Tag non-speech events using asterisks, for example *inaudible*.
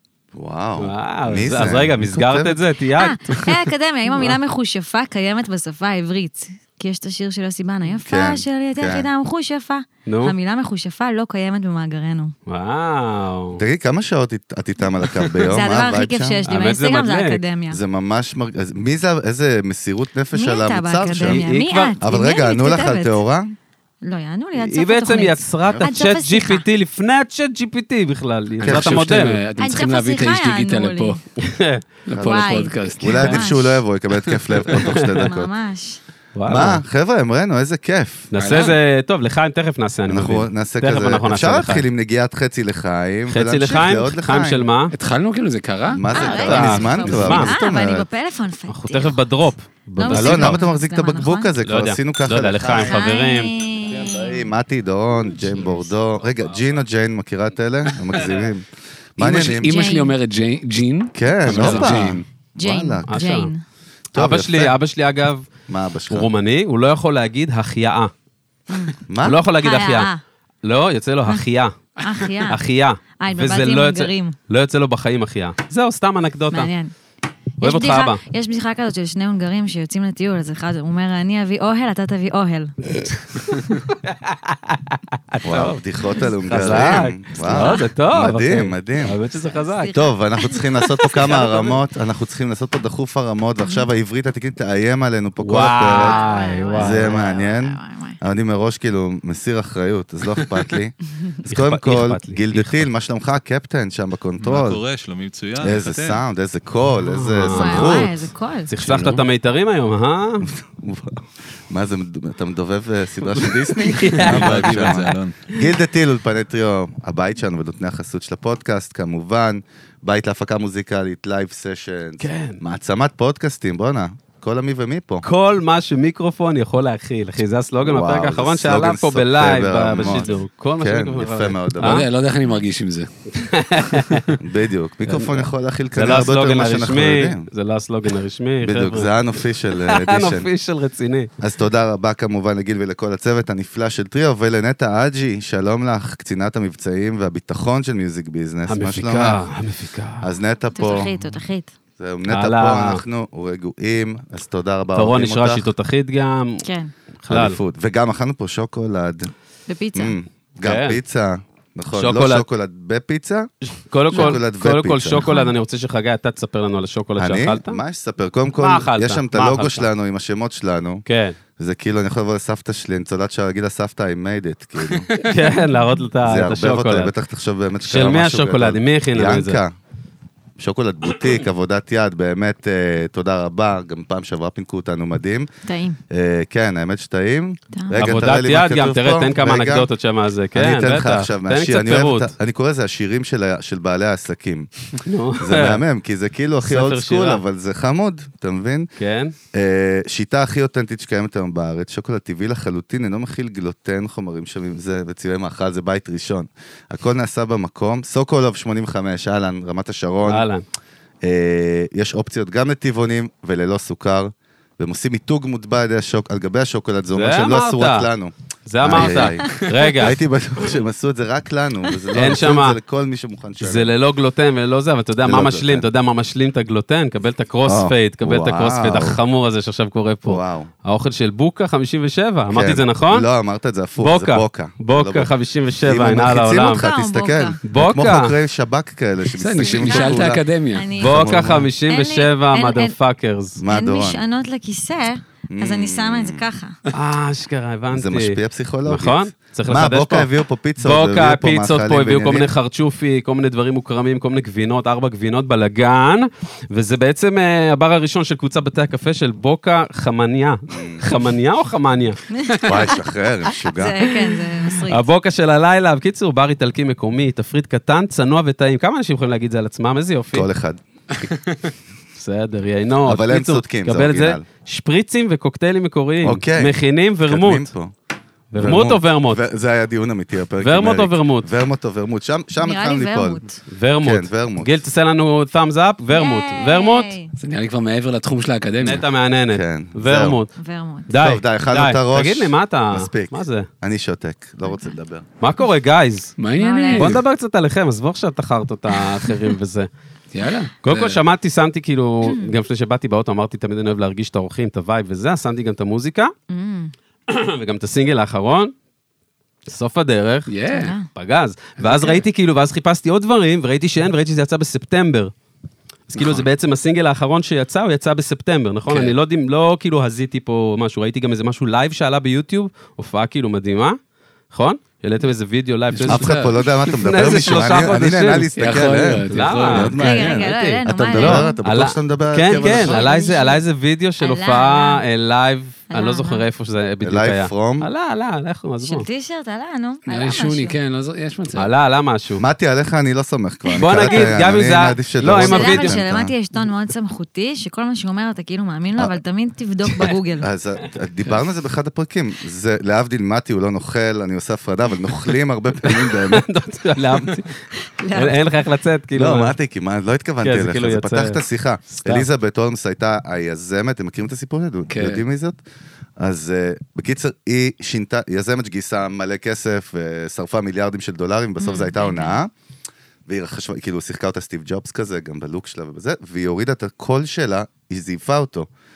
וואו, וואו, מי אז- זה? אז רגע, מי מסגרת כותב את זה, אה, תייגת. היי, *laughs* אקדמיה, האם המילה מחושפה קיימת בשפה העברית? כי יש את השיר של יוסי בנה, כן, יפה שלי, את כן. היחידה מחושפה. נו. המילה מחושפה לא קיימת במאגרנו. וואו. תגיד, כמה שעות אית- את איתם על הקו ביום? לא, *laughs* זה מה הדבר הכי הווייב כיף שם? שיש לי האמת, זה באינסטגרם, זה מדליק. האקדמיה. זה ממש מרגיש, מי זה, איזה מסירות נפש כן. מי על אתה המוצר שם. באקדמיה? היא מי כבר- את? אבל עם מי רגע, אני ענו לך על מתכתבת? טהורה? לא, יענו לי עד סוף היא התוכנית. בעצם יצרה את עד סוף הצ'אט השיחה. GPT לפני הצ'אט GPT כן, בכלל, היא אני יצרה את חושב המודל. כן, שאתם- אתם עד צריכים סוף להביא את האיש השיחה דיגיטל יענו לפה, לפה וואי. לפודקאסט. אולי עדיף כן, ממש. שהוא לא יבוא, יקבל התקף לב פה תוך שתי דקות. ממש. וואו. מה, חבר'ה, אמרנו, איזה כיף. נעשה איזה, טוב, לחיים תכף נעשה, לא, אני מבין. אנחנו נעשה תכף כזה, אנחנו נעשה אפשר לחיים. להתחיל עם נגיעת חצי לחיים, חצי ולהמשיך לחיים, לעוד חיים של מה? התחלנו כאילו, זה קרה? מה זה אה, רגע, קרה מזמן כבר כבר? בזמן. מה זאת אה, אבל אני אומרת? בפלאפון, פתיח. אנחנו תכף בדרופ. מוסיף אלון, לו. למה אתה מחזיק את זה מה, הבקבוק נכון? הזה? לא כבר יודע, עשינו לא ככה יודע, לחיים חברים. היי, מתי דורון, אה, ג'יין בורדו. רגע, ג'ין או ג'יין, מכירה את אלה? המגזימים. מה אמא שלי- העניינים? אמא ג'יין. שלי אומרת ג'יי- ג'ין. כן, אבל זה הופה. ג'יין. ג'יין, וואלה, אשכרה. ג'יין. טוב, אבא יפה. שלי, אבא שלי אגב, מה אבא שלך? הוא רומני, הוא לא יכול להגיד החייאה. מה? אה? הוא לא יכול להגיד החייאה. החייאה. לא, יוצא לו החייאה. אחיה. החייאה. אה, וזה התבלבלתי לא עם יוצא- הגרים. לא יוצא לו בחיים החייאה. זהו, סתם אנקדוטה. מעניין. אוהב יש אותך, בדיחה- אבא. יש בדיחה כזאת של שני הונגרים שיוצאים לטיול, אז אחד אומר, אני אביא אוהל, אתה תביא אוהל. וואו, בדיחות על חזק. הונגרים. לא, זה טוב. אחי. לא מדהים, מדהים. האמת שזה חזק. טוב, אנחנו צריכים לעשות *laughs* פה כמה הרמות, אנחנו צריכים לעשות פה דחוף הרמות, ועכשיו העברית התקנית תאיים עלינו פה כל הפרק. אה, וואי, וואי. זה מעניין. וואי, וואי, וואי. אני מראש כאילו מסיר אחריות, אז לא אכפת *laughs* לי. אז קודם כל, אכפת לי, גילדטיל, מה שלומך? קפטן שם מה בקונטרול. קורה? שלומי מצוין. איזה אתם? סאונד, איזה קול, איזה וואי, וואי, סמכות. וואי, איזה קול. סכסכת את המיתרים היום, *laughs* אה? מה זה, אתה מדובב אה, סדרה של *laughs* דיסני? כן. מה הבעיה עם לא לא, *laughs* זה, אלון? גילדה טיל אולפני טריו, הבית שלנו ונותני החסות של הפודקאסט, כמובן, בית להפקה מוזיקלית, לייב סשן, כן. מעצמת פודקאסטים, בואנה. כל המי ומי פה. כל מה שמיקרופון יכול להכיל, אחי, זה הסלוגן וואו, בפרק זה האחרון סלוגן שעלה פה סופר בלייב ב- ברמות. בשידור. כל מה כן, שמיקרופון יכול יפה מאוד. לא אה? יודע- לא יודע איך אני מרגיש עם זה. בדיוק. מיקרופון יכול להכיל זה אה. לא כנראה הרבה יותר הסלוגן ממה שאנחנו הרשמי, יודעים. זה לא הסלוגן הרשמי, בדיוק, זה האנופי של *laughs* אדישן. הנופי של רציני. אז תודה רבה כמובן לגיל ולכל הצוות הנפלא של טריו, ולנטע אג'י, שלום לך, קצינת המבצעים והביטחון של מיוזיק ביזנס. מה המפיקה, שלומך? אה, המפיקה. אז נטע פה, תותחית, תותחית. זהו, נטע אהלה. פה, אנחנו רגועים, אז תודה רבה. פרון אוהבים נשרה אותך. שיטותחית גם, כן, בכלל. אליפות. וגם אכלנו פה שוקולד. בפיצה. Mm, גם כן. פיצה. נכון, שוקולד. לא שוקולד בפיצה. קודם כל, שוקולד קודם כל ופיצה. שוקולד, אני רוצה שחגי, אתה תספר לנו על השוקולד אני? שאכלת. מה יש לספר? קודם כל, מה אכלת? יש שם את מה הלוגו אכלת? שלנו עם השמות שלנו. *laughs* כן, זה כאילו, אני יכול לבוא לסבתא שלי, ניצולת שעה, להגיד לה, סבתא, I made it, *laughs* כאילו. כן, להראות לו את ה- זה את יערבב אותה, היא השוקולד. בטח תחשוב באמת של שקרה מי משהו השוקולד? גדול. מי הכין לנו את זה? ינקה. שוקולד בוטיק, עבודת יד, באמת, אה, תודה רבה. גם פעם שעברה פינקו אותנו מדהים. טעים. אה, כן, האמת שטעים. טעם. רגע, תראה עבודת לי מה יד גם, כתוב תראה, פה. תן כמה רגע. אנקדוטות שם על זה, אני כן, אתן לך בטח. עכשיו תן מהשיר, קצת אני אוהב פירוט. את ה... אני קורא לזה השירים של ה- של בעלי העסקים. נו. זה מהמם, כי זה כאילו הכי כן. ספר אולד סקול, שירה. אבל זה חמוד, אתה מבין? *laughs* כן, אה, שיטה הכי אותנטית שקיימת היום בארץ, שוקולד טבעי לחלוטין, אינו מכיל גלוטן, חומרים שווים זה, וצבעי מאכל, זה בית ראשון. הכל נעשה במקום. סוקולוב 85, אהלן, רמת השרון. אהלן. אה, יש אופציות גם לטבעונים וללא סוכר, והם עושים מיתוג מוטבע על ידי השוק, על גבי השוקולד, זה אומר זה שהן לא אמרת. אסורות לנו. זה איי, אמרת. רגע, הייתי בטוח שהם עשו את זה רק לנו, וזה לא, *laughs* אין עשו את שמה. זה לכל מי שמוכן שלנו. זה ללא גלוטן וללא זה, אבל אתה יודע ללא מה גלוטן. משלים, אתה יודע מה משלים את הגלוטן? קבל את הקרוספייט, או, קבל את וואו. הקרוספייט החמור הזה שעכשיו קורה פה. וואו. האוכל של בוקה 57, לא- אמרתי כן. את זה נכון? לא, אמרת את זה הפוך, זה בוקה. בוקה. זה בוקה לא 57, אם עינה על הם מלחיצים העולם. אותך, בוקה או תסתכל. בוקה? כמו בוקה. חוקרי שב"כ כאלה בסדר, שמסתכלים נשאלת בפעולה. האקדמיה. אני- בוקה חמור. 57, אין לי- אין- mother fuckers. מה אין דורון? Mm. משענות לכיסא, אז אני שמה את זה ככה. אה, אשכרה, הבנתי. זה משפיע פסיכולוגית. נכון, צריך לחדש מה, פה. בוקה הביאו פה פיצות, בוקה, והביאו פה פיצות מאכלים פה, הביאו כל ועניינים. מיני חרצ'ופי, כל מיני דברים מוקרמים, כל מיני גבינות, ארבע גבינות, בלאגן, וזה בעצם אה, הבר הראשון של קבוצה בתי הקפה של בוקה חמניה. Mm. חמניה או חמניה? *laughs* וואי, תשחרר, הם משוגע. זה, כן, זה מסריט. הבוקה של הלילה, בקיצור, בר איטלקי מקומי, תפריט קטן, צנוע וטעים. כמה אנשים יכולים להגיד את זה על עצמם? איזה יופי. כל אחד. בסדר, יינות. אבל הם בקיצור, צודקים, זה קבל את אורגינל. שפריצים וקוקטיילים מקוריים. אוקיי. מכינים ורמוט. מתקדמים פה. ורמוט או ורמוט? ו- זה היה דיון אמיתי, הפרק עם ורמוט או אריק. ורמוט? ורמוט או ורמוט, שם שם נראה התחלנו לי ליפול. ורמוט. ורמוט. כן, ורמוט. גיל, תעשה לנו thumbs up, ורמוט. ייי! ורמוט? זה נראה לי כבר מעבר לתחום של האקדמיה. נטע מהננת. כן, ורמוט. ורמוט. די, טוב, די, אכלנו את הראש. תגיד לי, מה אתה... מספיק. מה זה? אני שותק, לא רוצה לדבר. מה קורה, *laughs* גייז? מה העניינים? בוא נדבר קצת עליכם, עזבו עכשיו את החרטות האחרים וזה. יאללה. קודם זה- כל שמעתי, שמתי *clears throat* כאילו, גם לפני שבאתי באוטו אמרתי, תמיד אני אוהב להרגיש את האורחים, את הווייב וזה, אז שמתי גם את *clears throat* המוזיקה, וגם את הסינגל האחרון, סוף הדרך, יא. תודה. פגז. ואז ראיתי כאילו, ואז חיפשתי עוד דברים, וראיתי שאין, וראיתי שזה יצא בספטמבר. אז כאילו זה בעצם הסינגל האחרון שיצא, הוא יצא בספטמבר, נכון? נכון. כן. אני לא, דימ- לא כאילו הזיתי פה משהו, ראיתי גם איזה משהו לייב שעלה ביוטיוב, הופעה כאילו מדהימה, נכון? העליתם איזה וידאו לייב. יש אף אחד פה לא יודע מה אתה לפני מדבר איזה משום, שלושה אני אני נהנה חודשים. להסתכל. יכול אה. להיות, יכול למה? להיות. מאוד מעניין. רגע, לא, ראיתי. אלה, נו, אתה מה מדבר? אלה? אתה בטוח עלה- שאתה מדבר על כן, הרכב כן, הראשון? עלה איזה, עלה איזה וידאו של עלה, הופעה עלה. אה, לייב, עלה, אני לא עלה. זוכר איפה שזה בדיוק Live היה. from? עלה, עלה, עלה, איך הוא, עזבו. של טישרט עלה, נו. נראה עלה לי שוני, משהו. כן, לא זו- יש מצב. עלה, עלה משהו. מתי, עליך אני לא סומך כבר. אני בוא קראתי, נגיד, גם אם אני זה- מעדיף שדורון לא, עם ידבר. השאלה אבל הווידאו. שלמטי יש טון מאוד סמכותי, שכל מה שהוא אומר אתה כאילו מאמין לו, אבל תמיד תבדוק בגוגל. אז אה, דיברנו על זה באחד הפרקים. זה, להבדיל מתי, הוא לא נוכל, אני עושה הפרדה, אבל נוכלים הרבה פעמים באמת. *laughs* לא, אהבתי. לא. אין אין לך איך לצאת, כאילו. לא, מתי, כי מה, לא התכוונתי כן, זה אליך, כאילו זה יצא- פתח את השיחה. סתם. אליזבת הולמס הייתה היזמת, אתם מכירים את הסיפור הזה? כן. יודעים מי זאת? אז אה, בקיצר, היא שינתה, יזמת שגייסה מלא כסף, אה, שרפה מיליארדים של דולרים, Mm, בסוף זו הייתה הונאה. והיא חשבה, כאילו, שיחקה אותה סטיב ג'ובס כזה, גם בלוק שלה ובזה, והיא הורידה את הקול שלה, היא זייפה אותו.